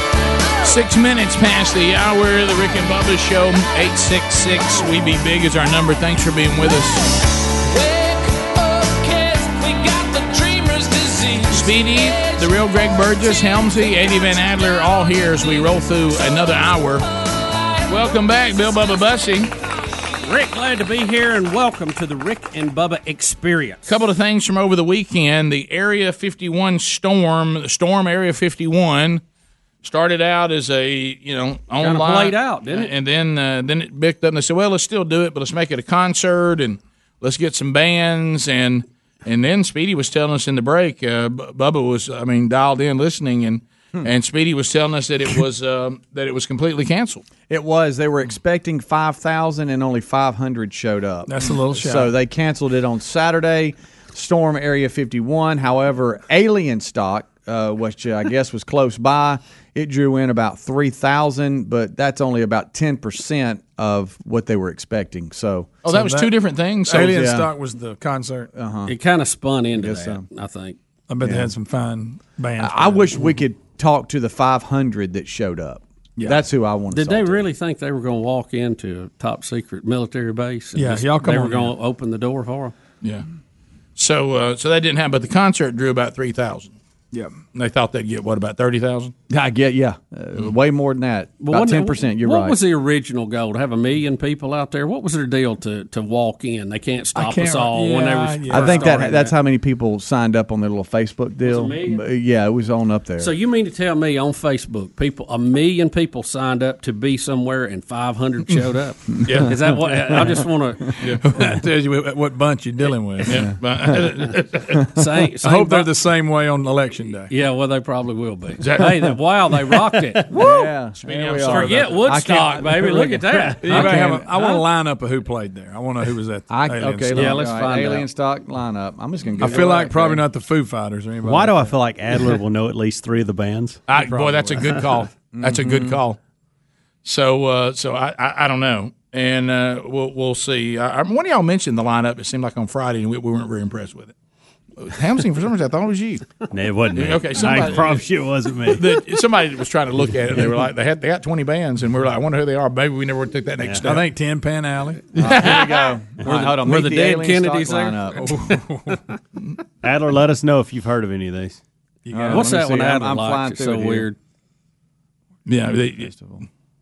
Six minutes past the hour. The Rick and Bubba Show, eight six six. We be big is our number. Thanks for being with us. Speedy, the real Greg Burgess, Helmsy, Eddie Van Adler, all here as we roll through another hour. Welcome back, Bill Bubba Bussy. Rick, glad to be here and welcome to the Rick and Bubba Experience. couple of things from over the weekend. The Area 51 storm, Storm Area 51, started out as a you know online played out, didn't it? And then uh, then it picked up. and They said, well, let's still do it, but let's make it a concert and let's get some bands and and then Speedy was telling us in the break. Uh, B- Bubba was, I mean, dialed in listening and. Hmm. And Speedy was telling us that it was um, that it was completely canceled. It was. They were expecting 5,000 and only 500 showed up. That's a little So shy. they canceled it on Saturday, Storm Area 51. However, Alien Stock, uh, which I guess was close by, it drew in about 3,000, but that's only about 10% of what they were expecting. So. Oh, that was two different things. So- Alien Yeah. Stock was the concert. Uh-huh. It kind of spun into Guess that, I think. I bet they Yeah. had some fine bands. I, I wish Mm-hmm. we could talk to the 500 that showed up. That's who I want to Did they really think they were going to walk into a top secret military base? Yeah, y'all come They were on going to open the door for them. Yeah. So uh, so that didn't happen. But the concert drew about three thousand. Yeah. And they thought they'd get what about thirty thousand? Mm-hmm. I get, yeah. Uh, way more than that. about 10%. You're what right. was the original goal? To have a million people out there? What was their deal to, to walk in? They can't stop can't us re- all when they were. I first think that starting that's how many people signed up on their little Facebook deal. million? Uh, Yeah, it was on up there. So you mean to tell me on Facebook, people a million people signed up to be somewhere and five hundred showed up? Yeah. is that what? I just want to. Yeah. That tells you what- what bunch you're dealing with. Yeah. Same- I hope same they're bu- the same way on election day. Yeah, well, they probably will be. Is that- hey, that, wow, they rocked it. Woo! Yeah. Speedy, There I'm we sorry are. Forget about that. Woodstock, I can't- baby. Look at that. Anybody have a- I want Huh? to line up of who played there. I want to know who was at. the I, Alien okay, Stock. yeah, let's find alien stock lineup. I'm just gonna. Go I feel like probably not the Foo Fighters or anybody. Why like do I that. feel like Adler will know at least three of the bands? I, boy, that's a good call. That's a good call. So uh, so I, I I don't know, and uh, we'll we'll see. I, I, one of y'all mentioned the lineup. It seemed like on Friday, and we, we weren't very impressed with it. Hamsing for some reason I thought it was you. No, it wasn't me. Okay, somebody, I promise you it wasn't me. that- somebody was trying to look at it. They were like, they had they got twenty bands, and we were like, I wonder who they are. Maybe we never would take that next step. I think Ten Pan Alley. here we go. All right, hold on. Were Meet the, the dead alien Kennedys stock there? lineup. Adler, let us know if you've heard of any of these. You got it. What's that one Adler likes? It's so weird. Yeah, they-